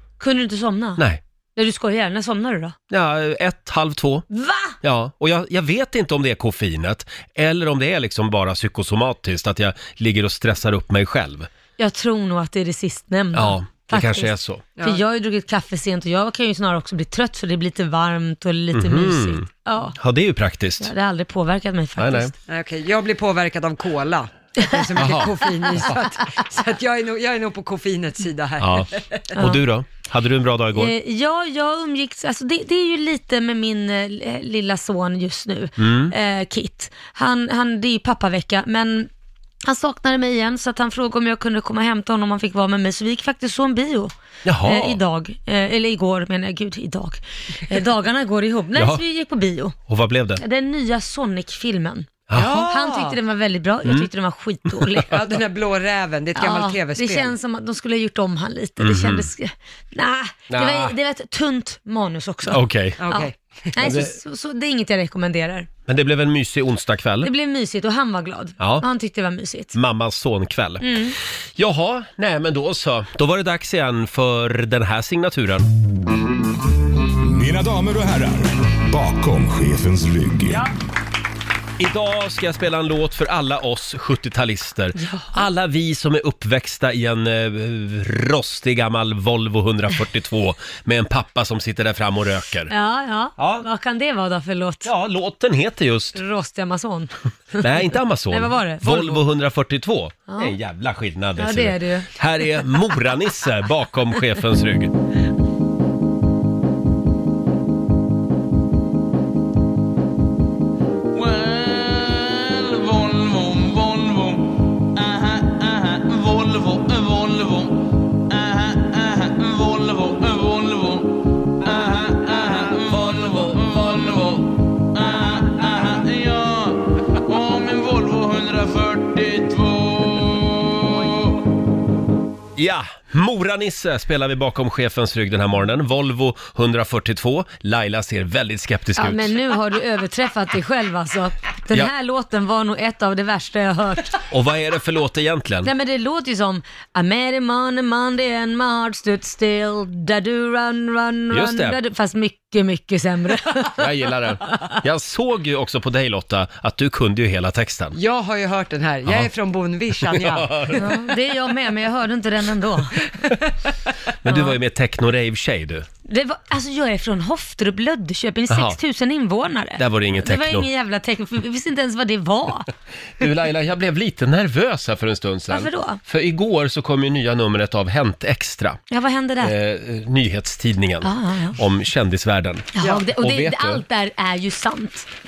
Kunde du inte somna? Nej. Nej du skojar, när somnade du då? Ja, ett, halv två. Va? Ja, och jag, jag vet inte om det är koffeinet eller om det är liksom bara psykosomatiskt, att jag ligger och stressar upp mig själv. Jag tror nog att det är det sistnämnda. Ja, det Faktiskt. kanske är så. För jag har ju druckit kaffe sent och jag kan ju snarare också bli trött för det blir lite varmt och lite mysigt. Ja, Ja, det är ju praktiskt. det har aldrig påverkat mig Mhm. nej, faktiskt. nej. Nej, Okej, jag blir påverkad av cola. Det är så mycket Jaha. koffein i, så att, så att jag, är nog, jag är nog på koffeinets sida här. Ja. Och du då? Hade du en bra dag igår? Eh, Ja, jag umgicks, alltså det, det är ju lite med min eh, lilla son just nu, eh, Kit. Han, han, det är ju pappavecka, men han saknade mig igen så att han frågade om jag kunde komma och hämta honom om han fick vara med mig. Så vi gick faktiskt så en bio Jaha. eh, idag, eh, eller igår menar jag, gud idag. Eh, dagarna går ihop. Nej, Jaha. så vi gick på bio. Och vad blev det? Den nya Sonic-filmen. Ja. Han tyckte den var väldigt bra, jag tyckte den var skitdålig. Ja, den där blå räven, det är ett gammalt tv-spel. Det känns som att de skulle ha gjort om han lite. Det kändes... Nej, det, Mhm. Nah. var, det var ett tunt manus också. Okej, Okej. Ja. Nej, så, så, så det är inget jag rekommenderar. men det blev en mysig Det onsdagkväll. blev mysigt och han var glad. Ja. Mm. Han tyckte det var mysigt. Mammas sonkväll. Mm. Jaha, nej men då så. Då var det dags igen för den här signaturen. Mina damer och herrar, bakom chefens rygg. Idag ska jag spela en låt för alla oss 70-talister. Alla vi som är uppväxta i en eh, rostig gammal Volvo 142 med en pappa som sitter där fram och röker. Ja, ja, Ja. Vad kan det vara då för låt? Ja, låten heter just... Rostig Amazon. Nej, inte Amazon. Nej, vad var det? Volvo 142. Det är en jävla skillnad. Ja, ser det du. är det ju. Här är Moranisse bakom chefens rygg. Well, Volvo, Volvo, aha, aha, Volvo, Volvo, aha, aha, Volvo, Volvo, aha, aha, Volvo, Volvo, aha, aha, ja, och min Volvo 142. Ja, Moranisse spelar vi bakom chefens rygg den här morgonen. Volvo 142. Laila ser väldigt skeptisk Ja, ut. men nu har du överträffat dig själv alltså. Den Ja. här låten var nog ett av det värsta jag hört. Och vad är det för låt egentligen? Nej men det låter ju som I met him on a Monday and my heart stood still. Da du run, run, Just run. det. Da du. Fast mycket, mycket sämre. Jag gillar den. Jag såg ju också på dig Lotta att du kunde ju hela texten. Jag har ju hört den här. Jag är från Bonvision, ja. ja, det är jag med, men jag hörde inte den ändå. Men du var ju mer techno-rave-tjej du. Det var, alltså jag är från Hofterup, Löddeköping, Jaha. 6000 invånare. Där var det ingen Det techno. var ingen jävla techno, för vi visste inte ens vad det var. Du Laila, jag blev lite nervös här för en stund sedan. Varför då? För igår så kom ju nya numret av Hänt Extra, Ja, vad hände där? eh, nyhetstidningen Ja, ja, om kändisvärlden. Jaha, det, och och det, vet det, du? allt där är ju sant.